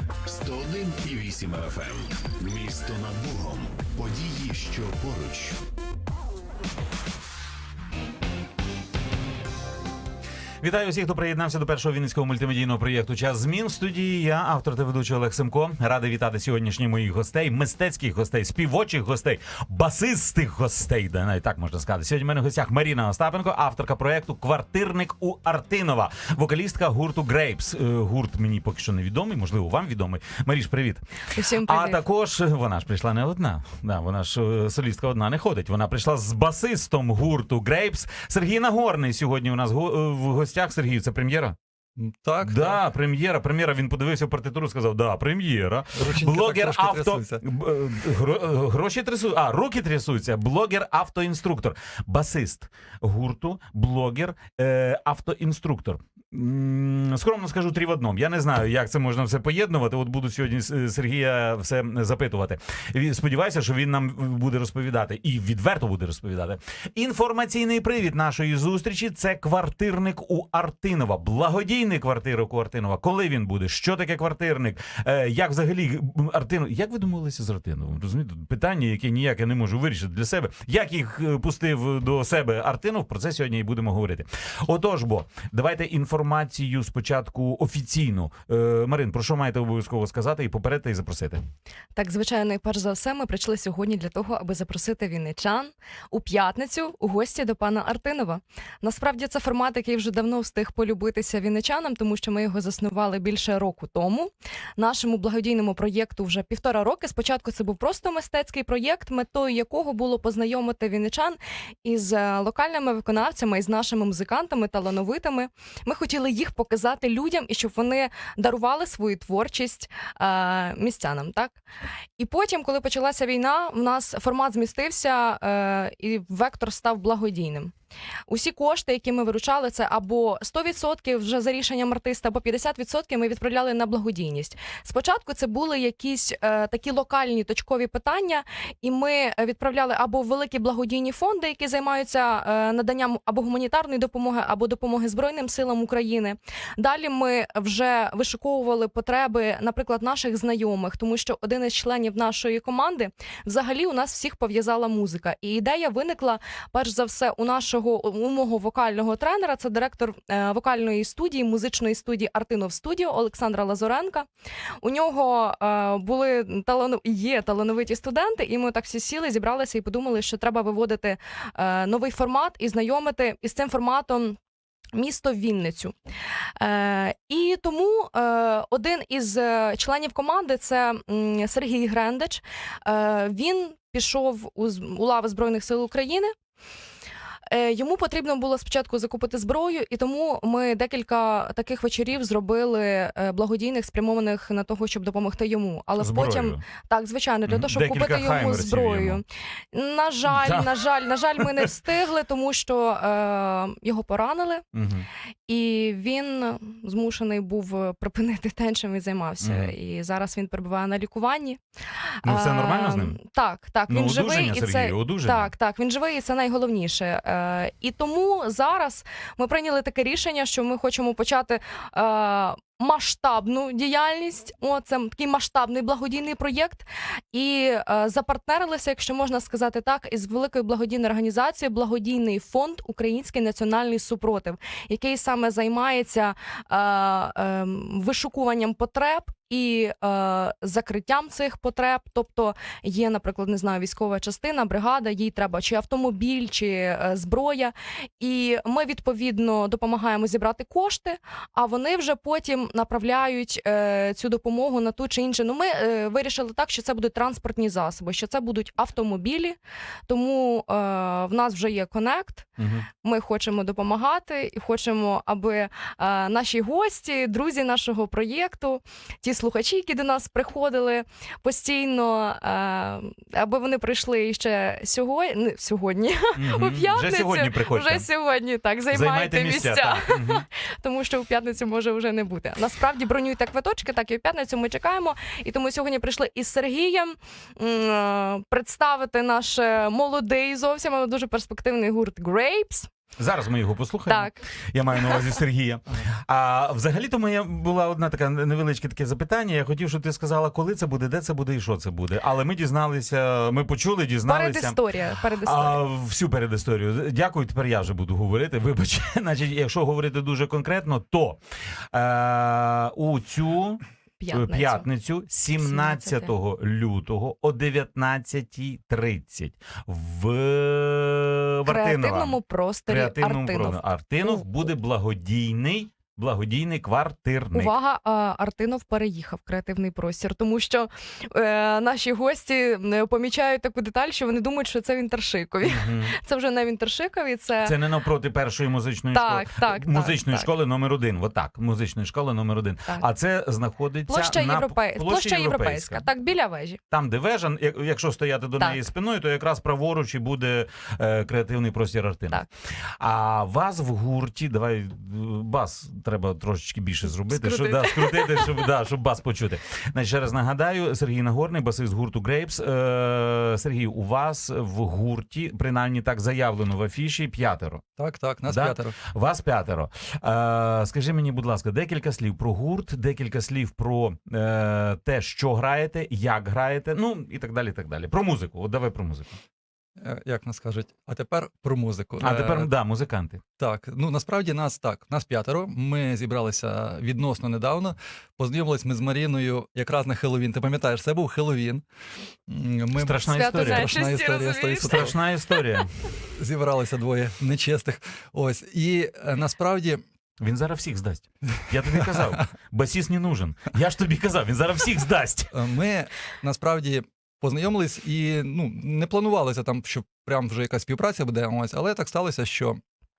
101,8 FM. ем. Місто над Богом. Події, що поруч. Вітаю всіх, хто приєднався до першого вінницького мультимедійного проєкту Час змін в студії. Я автор та ведучий Олег Семко. Радий вітати сьогоднішніх моїх гостей, мистецьких гостей, співочих гостей, басистих гостей. Да, навіть так можна сказати. Сьогодні в мене в гостях Маріна Остапенко, авторка проєкту Квартирник у Артинова, вокалістка гурту Грейпс. Гурт мені поки що невідомий, можливо, вам відомий. Маріш, привіт. Усім А також е, вона ж прийшла не одна. Да, вона ж е, солістка одна не ходить. Вона прийшла з басистом гурту Грейпс. Сергій Нагорний сьогодні у нас е, в гостях. Сергій, це прем'єра? Так, Да, прем'єра. Прем'єра. Він подивився в партитуру, сказав: да, прем'єра. Блогер так авто трясуться. Е, гро- е, гроші трясуться. А, руки трясуться. Блогер автоінструктор. Басист гурту, блогер, е, автоінструктор. Скромно скажу три в одному. Я не знаю, як це можна все поєднувати. От буду сьогодні Сергія все запитувати. Сподіваюся, що він нам буде розповідати і відверто буде розповідати. Інформаційний привід нашої зустрічі це квартирник у Артинова. Благодійний квартирник у Артинова. Коли він буде? Що таке квартирник? Е, як взагалі Артинов? Як ви домовилися з Артиновим? Розумієте? Питання, яке ніяк я не можу вирішити для себе. Як їх е, пустив до себе Артинов? Про це сьогодні і будемо говорити. Отож, бо давайте інформацію спочатку офіційну. Е, Марин, про що маєте обов'язково сказати і попередити і запросити? Так, звичайно, і перш за все, ми прийшли сьогодні для того, аби запросити вінничан у п'ятницю у гості до пана Артинова. Насправді це формат, який вже давно встиг полюбитися вінничанам, тому що ми його заснували більше року тому. Нашому благодійному проєкту вже півтора роки. Спочатку це був просто мистецький проєкт, метою якого було познайомити вінничан із е, локальними виконавцями, із нашими музикантами, талановитими. Ми хотіли їх показати людям і щоб вони дарували свою творчість е, містянам. Так і потім, коли почалася війна, в нас формат змістився е, і вектор став благодійним. Усі кошти, які ми виручали, це або 100% вже за рішенням артиста, або 50% ми відправляли на благодійність. Спочатку це були якісь е, такі локальні точкові питання, і ми відправляли або великі благодійні фонди, які займаються е, наданням або гуманітарної допомоги, або допомоги Збройним силам України. Далі ми вже вишуковували потреби, наприклад, наших знайомих, тому що один із членів нашої команди взагалі у нас всіх пов'язала музика. І ідея виникла перш за все у нашого у мого вокального тренера. Це директор е, вокальної студії, музичної студії Артинов Студіо Олександра Лазоренка. У нього е, були талано... є талановиті студенти, і ми так всі сіли, зібралися і подумали, що треба виводити е, новий формат і знайомити із цим форматом. Місто Вінницю. Е, і тому е, один із е, членів команди це Сергій Грендич. Е, він пішов у, у лави Збройних сил України. Е, Йому потрібно було спочатку закупити зброю, і тому ми декілька таких вечорів зробили е, благодійних, спрямованих на того, щоб допомогти йому. Але потім так, звичайно, для того, щоб Декілька купити йому зброю. йому. На жаль, Да. на жаль, на жаль, ми не встигли, тому що е, його поранили, Мгм. і він змушений був припинити те, чим він займався. Мгм. І зараз він перебуває на лікуванні. Ну, все Е, нормально з ним? Так, так. Ну, він живий одужання, і це одужання. так, так. Він живий, і це найголовніше. Е, і тому зараз ми прийняли таке рішення, що ми хочемо почати. Масштабну діяльність, о, це такий масштабний благодійний проєкт, і е, запартнерилися, якщо можна сказати так, із великою благодійною організацією Благодійний фонд Український національний супротив, який саме займається е, е, вишукуванням потреб і е, закриттям цих потреб. Тобто є, наприклад, не знаю, військова частина, бригада, їй треба чи автомобіль, чи е, зброя. І ми відповідно допомагаємо зібрати кошти, а вони вже потім направляють е, цю допомогу на ту чи іншу. Ну, ми е, вирішили так, що це будуть транспортні засоби, що це будуть автомобілі. Тому е, в нас вже є конект. Ми хочемо допомагати і хочемо, аби е, наші гості, друзі нашого проєкту, ті слухачі, які до нас приходили постійно, е, аби вони прийшли ще сьогодні. Сьогодні Мгм. у п'ятницю. Вже сьогодні приходьте. Вже сьогодні так займайте, місця, так. Мгм. тому що у п'ятницю може вже не бути. Насправді бронюйте квиточки, так і в п'ятницю ми чекаємо. І тому сьогодні прийшли із Сергієм е, представити наш е, молодий зовсім але дуже перспективний гурт Grapes. Зараз ми його послухаємо. Так, Я маю на увазі Сергія. А взагалі-то моя була одна така невеличке таке запитання. Я хотів, щоб ти сказала, коли це буде, де це буде і що це буде. Але ми дізналися, ми почули, дізналися. передісторія. передісторія. А всю передісторію. Дякую, тепер я вже буду говорити. Вибач, значить, якщо говорити дуже конкретно, то е, у цю П'ятницю. п'ятницю, 17 лютого о 19.30 в. Креативному просторі Креативному Артинов. Артинов буде благодійний, благодійний квартирник. Увага, Артинов переїхав креативний простір, тому що е, наші гості помічають таку деталь, що вони думають, що це в Інтершикові. Мгм. Це вже не в Інтершикові, це, Це не навпроти першої музичної школи. так, так, Музичної так, школи номер один. Отак, музичної школи номер один. Так. А це знаходиться Площа, на Європе... площі Площа європейська. Так, біля вежі. Там, де вежа, як- якщо стояти до Так. неї спиною, то якраз праворуч і буде е, креативний простір Артина. Так. А вас в гурті, давай е, бас треба трошечки більше зробити, щоб, Скрутити. да, скрутити, щоб, да, щоб бас почути. Значить, ще раз нагадаю, Сергій Нагорний, басист гурту Грейпс. Е, Сергій, у вас в гурті, принаймні так заявлено в афіші, п'ятеро. Так, так, нас Да? п'ятеро. Вас п'ятеро. Е, скажи мені, будь ласка, декілька слів про гурт, декілька слів про е, те, що граєте, як граєте, ну і так далі. і так далі. Про музику. От давай про музику. Е, Як нас кажуть, а тепер про музику. А Е, тепер да, музиканти. Так, ну насправді нас так, нас п'ятеро. Ми зібралися відносно недавно. Познайомились ми з Маріною якраз на Хеллоуін. Ти пам'ятаєш, це був Хеллоуін. Ми Страшна Свято історія. Страшна історія, розумієш? Страшна історія. зібралися двоє нечистих. Ось і е, насправді Він зараз всіх здасть. Я тобі казав, басіс не нужен. Я ж тобі казав, він зараз всіх здасть. ми насправді познайомились і ну не планувалося там, що прям вже якась співпраця буде. Ось, але так сталося, що